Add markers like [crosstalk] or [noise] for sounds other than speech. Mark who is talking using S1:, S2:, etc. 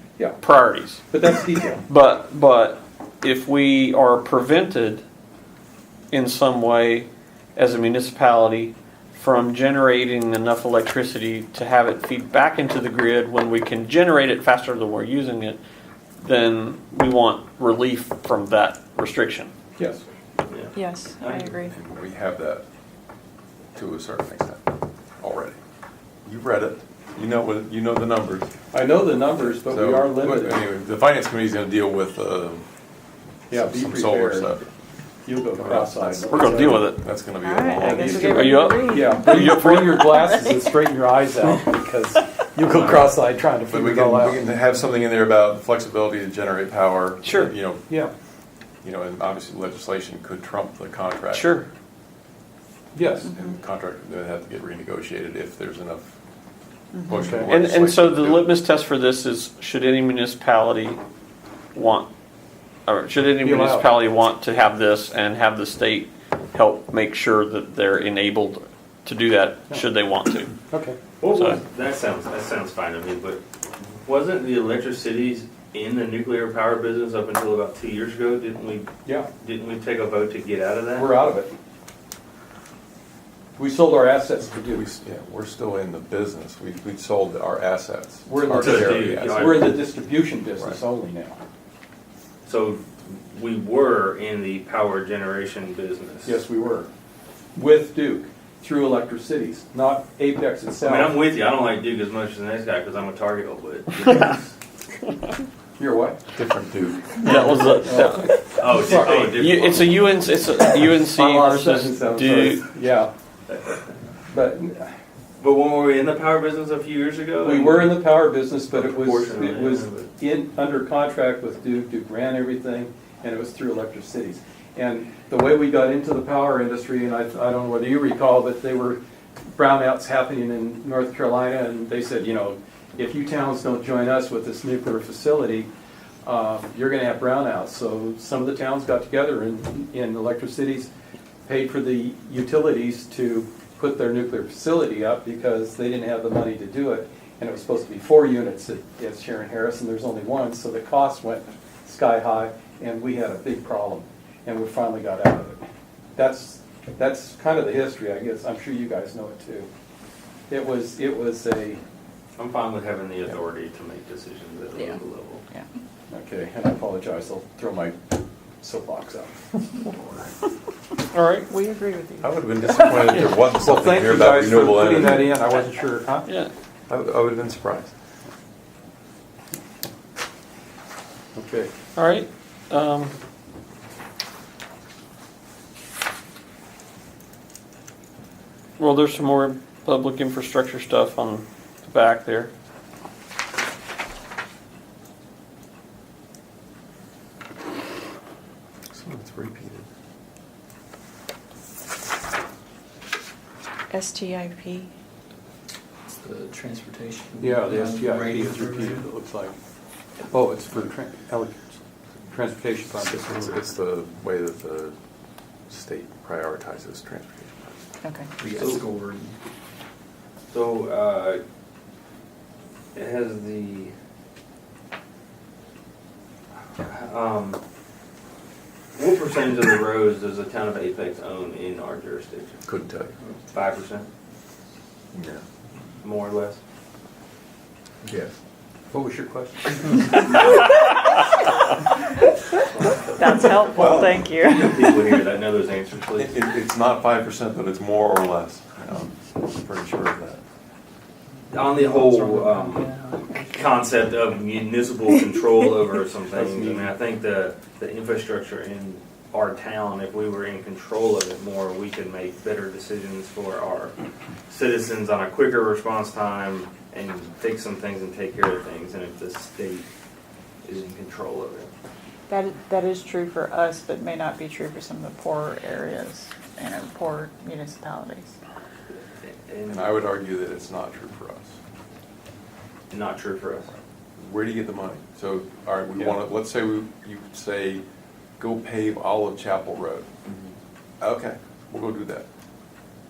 S1: Yeah,
S2: priorities,
S1: but that's detail.
S2: but but if we are prevented in some way as a municipality from generating enough electricity to have it feed back into the grid when we can generate it faster than we're using it, then we want relief from that restriction.
S1: Yes.
S3: Yes, I agree.
S4: And we have that to a certain extent already. You've read it, you know what, you know the numbers.
S1: I know the numbers, but we
S4: So,
S1: are
S4: but
S1: limited.
S4: anyway, The finance committee's gonna deal with, uh,
S1: Yeah, be
S4: some solar
S1: prepared.
S4: stuff.
S1: You'll go cross-eyed.
S2: We're gonna deal with it.
S4: That's gonna be.
S3: All
S4: a
S3: right, I
S4: long
S3: guess
S4: issue.
S3: we're getting
S2: Are you up?
S3: ready.
S1: Yeah, bring
S2: You up
S1: your,
S2: for it?
S1: bring your glasses and straighten your eyes
S2: [laughs]
S1: out because you'll go cross-eyed trying to
S4: But
S1: figure
S4: we
S1: it
S4: can,
S1: all
S4: we can
S1: out.
S4: have something in there about flexibility to generate power.
S2: Sure.
S4: You know,
S1: Yeah,
S4: you know, and obviously legislation could trump the contract.
S2: Sure.
S1: yes.
S4: And the contract would have to get renegotiated if there's enough push.
S1: Okay.
S4: from
S2: And, and so
S4: legislation
S2: the
S4: to do it.
S2: litmus test for this is, should any municipality want, or should any
S1: Be allowed.
S2: municipality want to have this and have the state help make sure that they're enabled to do that, should they want
S1: [coughs]
S2: to?
S1: Okay.
S5: What
S2: So-
S5: was, that sounds, that sounds fine to me, but wasn't the electric cities in the nuclear power business up until about two years ago? Didn't we,
S1: Yeah,
S5: didn't we take a vote to get out of that?
S1: we're out of it. We sold our assets to
S4: We,
S1: Duke.
S4: yeah, we're still in the business. We, we sold our assets.
S1: We're in the
S4: Our share of
S5: business.
S4: assets.
S1: We're in the distribution business only now.
S5: So we were in the power generation business.
S1: Yes, we were. With Duke, through Electric Cities, not Apex
S5: I mean, I'm
S1: itself.
S5: with you. I don't like Duke as much as the next guy because I'm a
S1: [laughs]
S5: Target old,
S1: Oh,
S5: but.
S1: You're what?
S4: Different dude.
S2: That was, a- that-
S5: Oh, di-
S1: Sorry.
S5: oh,
S2: you-
S5: different.
S2: it's a UNC,
S1: [coughs]
S2: it's a
S1: My last sentence,
S2: UNC versus
S1: that was
S2: Duke.
S1: first. Yeah. But
S5: But when were we in the power business a few years ago?
S1: we were in the power business, but it was,
S5: Proportionally,
S1: it was
S5: yeah,
S1: in, under contract with Duke, Duke ran everything, and it was through Electric Cities. And the way we got into the power industry, and I, I don't know whether you recall, but they were brownouts happening in North Carolina, and they said, you know, if you towns don't join us with this nuclear facility, um, you're gonna have brownouts. So some of the towns got together and, and Electric Cities paid for the utilities to put their nuclear facility up because they didn't have the money to do it. And it was supposed to be four units at, at Sharon Harris, and there's only one, so the cost went sky high, and we had a big problem, and we finally got out of it. That's, that's kind of the history, I guess, I'm sure you guys know it too. It was, it was a,
S5: I'm fine with having the authority to make decisions at a
S3: Yeah.
S5: local level.
S3: Yeah.
S1: okay, and I apologize, I'll throw my soapbox
S4: [laughs]
S1: out.
S2: All right,
S3: We agree with you.
S4: I would have been disappointed if there
S1: [laughs]
S4: wasn't
S1: Well,
S4: something
S1: thank
S4: here
S1: you
S4: about
S1: guys for
S4: renewable
S1: putting that
S4: energy.
S1: in, I wasn't sure, huh?
S2: yeah.
S4: I would I would have been surprised.
S1: Okay.
S2: All right. Um, well, there's some more public infrastructure stuff on the back there.
S4: Some of it's repeated.
S3: STIP,
S6: It's the transportation.
S1: Yeah, the STI
S6: Radio
S1: is repeated, it looks like. Oh, it's for tran- ele- transportation
S4: It's,
S1: projects.
S4: it's the way that the state prioritizes transportation.
S3: okay.
S6: We got scored.
S5: So, uh, it has the, um, what percentage of the roads does the town of Apex own in our jurisdiction?
S4: Couldn't tell you.
S5: Five percent,
S4: Yeah.
S5: more or less?
S4: Yes.
S1: What was your question?
S3: [laughs] That's helpful,
S2: [laughs]
S3: thank you.
S5: People here that know those answers,
S4: It,
S5: please.
S4: it- it's not five percent, but it's more or less. Um, I'm pretty sure of that.
S5: On the whole, um, concept of municipal control over some things, I mean, I think the, the infrastructure in our town, if we were in control of it more, we could make better decisions for our citizens on a quicker response time and fix some things and take care of things, and if the state is in control of it.
S3: That, that is true for us, but may not be true for some of the poorer areas and our poorer municipalities.
S4: And
S5: And
S4: I would argue that it's not true for us.
S5: not true for us.
S4: Where do you get the money? So, all right, we
S1: Yeah.
S4: want to, let's say we, you say, go pave Olive Chapel Road. Okay, we'll go do that.